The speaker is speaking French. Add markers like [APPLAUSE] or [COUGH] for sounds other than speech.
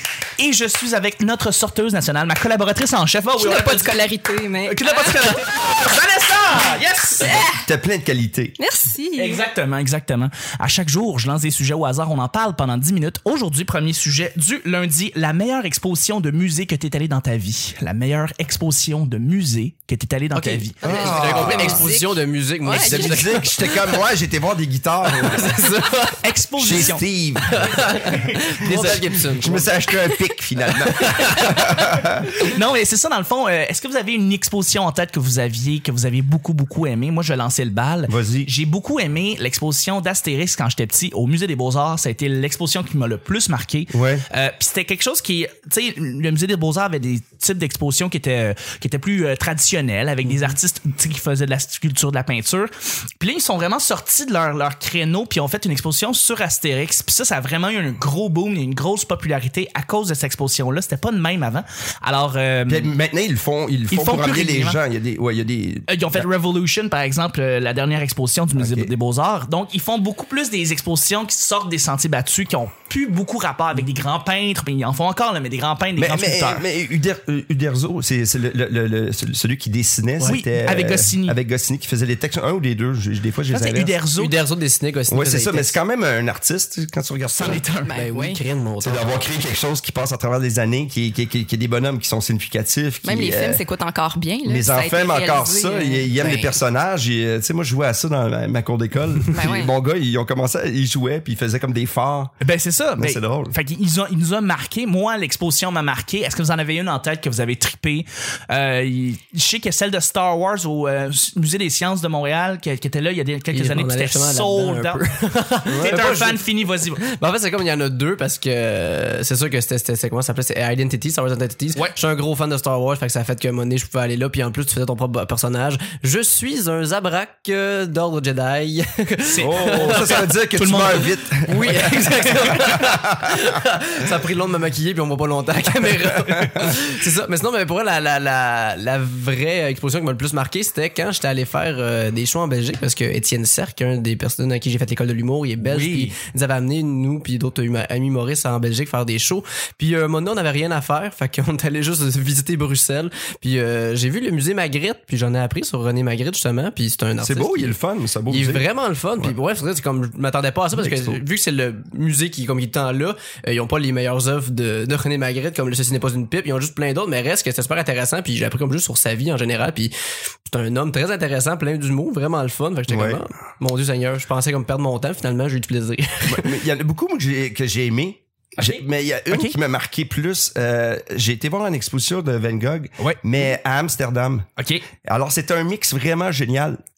Et je suis avec notre sorteuse nationale, ma collaboratrice en chef. Oh, oui, Qui on n'a l'a pas de scolarité, mais. Qui n'a pas de [LAUGHS] scolarité. Vanessa! Yes! T'as plein de [LAUGHS] qualités. Merci. Exactement, exactement. À chaque jour, je lance des sujets au hasard, on en parle pendant 10 minutes. Aujourd'hui, premier sujet du lundi, la meilleure exposition de musée que t'es allé dans ta vie. La meilleure exposition de musée que t'es allé dans ta vie. Ah, J'avais compris musique. l'exposition de musique, moi. Ouais, je sais De j'ai- pas ce que musique, j'étais comme, ouais, j'étais voir des guitares [LAUGHS] euh, c'est ça. chez Exposition. Steve. Désolé, Gibson. Je me suis acheté un pic [LAUGHS] finalement. Non, mais c'est ça dans le fond. Euh, Est-ce que vous avez une exposition en tête que vous aviez, que vous avez beaucoup, beaucoup aimé? Moi, je vais lancer le bal. Vas-y. J'ai beaucoup aimé l'exposition d'Astérix quand j'étais petit au Musée des Beaux-Arts. Ça a été l'exposition qui m'a le plus marqué. Ouais. Euh, Puis c'était quelque chose qui, tu sais, le Musée des Beaux-Arts avait des types d'expositions qui étaient, qui étaient plus euh, traditionnels, avec Mhm. des artistes tu sais, qui faisaient de la sculpture, de la peinture. Puis là, ils sont vraiment sortis de leur, leur créneau, puis ont fait une exposition sur Astérix. Puis ça, ça a vraiment eu un gros boom et une grosse popularité à cause de cette exposition-là. C'était pas de même avant. Alors, euh, Puis maintenant, ils le font, ils le Ils font, font pour plus amener les régulièrement. gens. Il y a des. Ouais, il y a des. Euh, Ils ont fait Revolution, par exemple, euh, la dernière exposition du Musée Ok. des Beaux-Arts. Donc, ils font beaucoup plus des expositions qui sortent des sentiers battus, qui ont plus beaucoup rapport avec des grands peintres. mais Ils en font encore, là, mais des grands peintres, des Mais, grands mais, sculpteurs. mais Uder- euh, Uderzo, c'est c'est le- le- le- le- celui qui dessinait. Oui, c'était, euh, avec Goscinny. Avec Goscinny qui faisait les textes. Un ou les deux, je- des fois, je Là, les c'est inverse. Uderzo. Uderzo dessiné, quoi. Ouais, c'est ça, mais c'est quand même un artiste quand tu regardes ça. C'en est un. Ben Ben oui, oui. crème, mon C'est d'avoir créé quelque chose qui passe à travers les années, qui, qui, qui, qui est des bonhommes qui sont significatifs. qui, Même les euh, films s'écoutent encore bien. là. mes Ça a enfants été aiment encore réalisé, ça. euh, ils, ils aiment ben, les personnages. et, euh, Tu sais, moi, je jouais à ça dans ma, ma cour d'école. Puis ouais. Mon gars, ils ont commencé, à- ils jouaient, puis ils faisaient comme des phares. Ben c'est ça. Mais Ben, c'est drôle. Fait qu'ils ont, ils nous ont marqué. Moi, l'exposition m'a marqué. Est-ce que vous en avez une en tête que vous avez trippé Euh, il- Je sais que celle de Star Wars au euh, musée des sciences de Montréal qui, qui était là il y a des- quelques Il- années, on puis allait c'était justement sold là-dedans un out. [LAUGHS] T'es Moi, un je- fan fini, vas-y. va. Ben, en fait, c'est comme il y en a deux parce que euh, c'est sûr que c'était- c'était c'est comment ça s'appelait c'est Identity, Star Wars Identity. Ouais. Je suis un gros fan de Star Wars, fait que ça a fait que mon nez, je pouvais aller là, puis en plus, tu faisais ton propre personnage. Je suis un Zabrak euh, d'ordre Jedi. Oh, ça, ça veut dire que Tout le tu monde- meurs vite. [LAUGHS] [LAUGHS] oui, exactement. ça a pris long de me maquiller, puis on voit pas longtemps à la caméra. [LAUGHS] c'est ça. Mais sinon, ben, pour vrai, la, la, la, la vraie exposition qui m'a le plus marqué, c'était quand j'étais allé faire euh, des shows en Belgique, parce que Étienne Serc, un des personnes à qui j'ai fait l'école de l'humour, il est belge, Oui. puis ils avaient amené nous puis d'autres huma- amis Maurice en Belgique faire des shows. Puis euh, mon on n'avait rien à faire, fait qu'on est allé juste visiter Bruxelles. Puis euh, j'ai vu le musée Magritte, puis j'en ai appris sur René Magritte justement, puis c'est un C'est artiste beau, qui- il est le fun, c'est beau. il est musée. vraiment le fun. Puis ouais, c'est vrai, c'est comme je m'attendais pas à ça parce que Expo. vu que c'est le musée qui comme il est tant là, euh, ils ont pas les meilleures œuvres de, de René Magritte comme le ceci n'est pas une pipe, ils ont juste plein d'autres mais reste que c'est super intéressant puis j'ai appris comme juste sur sa vie en général puis c'est un homme très intéressant, plein d'humour, vraiment le fun. Fait que j'étais Ouais. comme, Ah, mon dieu Seigneur, je pensais comme perdre mon temps, finalement j'ai eu du plaisir. [LAUGHS] Mais il y en a beaucoup moi, que j'ai que j'ai aimé. J'ai- Mais il y a une Ok. qui m'a marqué plus. Euh, j'ai été voir une exposition de Van Gogh, Ouais. mais à Amsterdam. Ok. Alors, c'était un mix vraiment génial.